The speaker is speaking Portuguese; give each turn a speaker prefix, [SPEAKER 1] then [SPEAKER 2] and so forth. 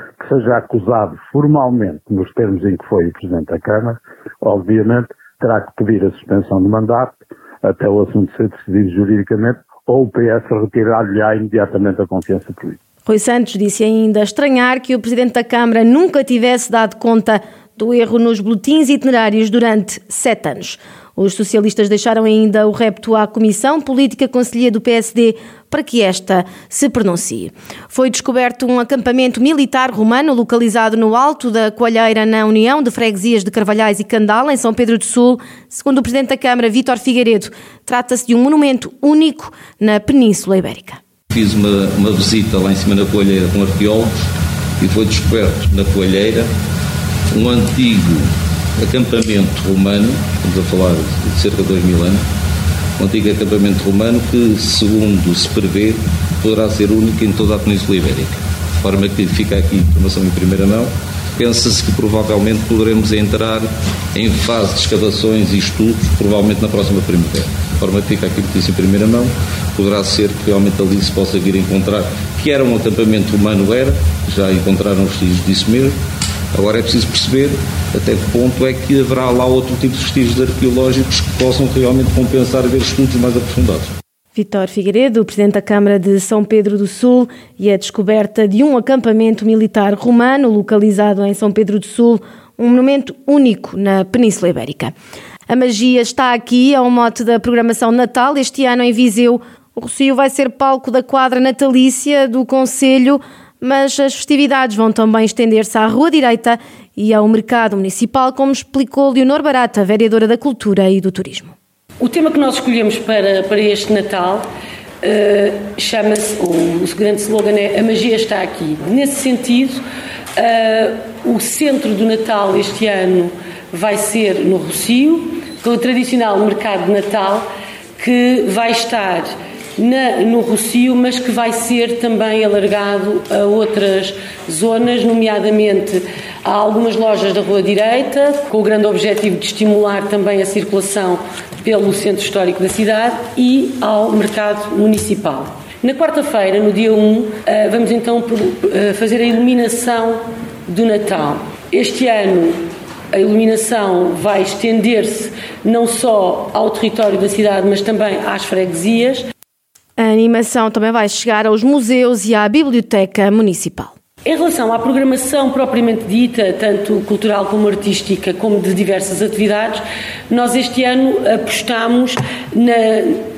[SPEAKER 1] que seja acusado formalmente, nos termos em que foi o Presidente da Câmara, obviamente terá que pedir a suspensão do mandato até o assunto ser decidido juridicamente ou o PS retirar-lhe imediatamente a confiança política.
[SPEAKER 2] Rui Santos disse ainda estranhar que o Presidente da Câmara nunca tivesse dado conta do erro nos boletins itinerários durante sete anos. Os socialistas deixaram ainda o repto à Comissão Política Conselhia do PSD para que esta se pronuncie. Foi descoberto um acampamento militar romano localizado no alto da Coalheira, na União de Freguesias de Carvalhais e Candal, em São Pedro do Sul. Segundo o Presidente da Câmara, Vítor Figueiredo, trata-se de um monumento único na Península Ibérica.
[SPEAKER 3] Fiz uma, uma visita lá em cima da Coalheira com arqueólogos e foi descoberto na Coalheira um antigo acampamento romano, estamos a falar de cerca de dois mil anos, um antigo acampamento romano que, segundo se prevê, poderá ser único em toda a Península Ibérica. De forma que fica aqui informação em primeira mão. Pensa-se que provavelmente poderemos entrar em fase de escavações e estudos, provavelmente na próxima primavera. De forma que fica aqui notícia em primeira mão. Poderá ser que realmente ali se possa vir encontrar, que era um acampamento romano, era, já encontraram vestígios disso mesmo, Agora é preciso perceber até que ponto é que haverá lá outro tipo de vestígios arqueológicos que possam realmente compensar ver estudos mais aprofundados.
[SPEAKER 2] Vitor Figueiredo, Presidente da Câmara de São Pedro do Sul, e a descoberta de um acampamento militar romano localizado em São Pedro do Sul, um monumento único na Península Ibérica. A magia está aqui, ao mote da programação Natal. Este ano em Viseu, o Rocio vai ser palco da quadra natalícia do Conselho mas as festividades vão também estender-se à Rua Direita e ao Mercado Municipal, como explicou Leonor Barata, vereadora da Cultura e do Turismo.
[SPEAKER 4] O tema que nós escolhemos para, para este Natal uh, chama-se, o, o grande slogan é A Magia está aqui. Nesse sentido, uh, o centro do Natal este ano vai ser no Rocio, com o tradicional mercado de Natal, que vai estar na, no Rocio, mas que vai ser também alargado a outras zonas, nomeadamente a algumas lojas da Rua Direita, com o grande objetivo de estimular também a circulação pelo centro histórico da cidade e ao mercado municipal. Na quarta-feira, no dia 1, eh, vamos então eh, fazer a iluminação do Natal. Este ano a iluminação vai estender-se não só ao território da cidade, mas também às freguesias.
[SPEAKER 2] A animação também vai chegar aos museus e à Biblioteca Municipal.
[SPEAKER 4] Em relação à programação propriamente dita, tanto cultural como artística, como de diversas atividades, nós este ano apostamos na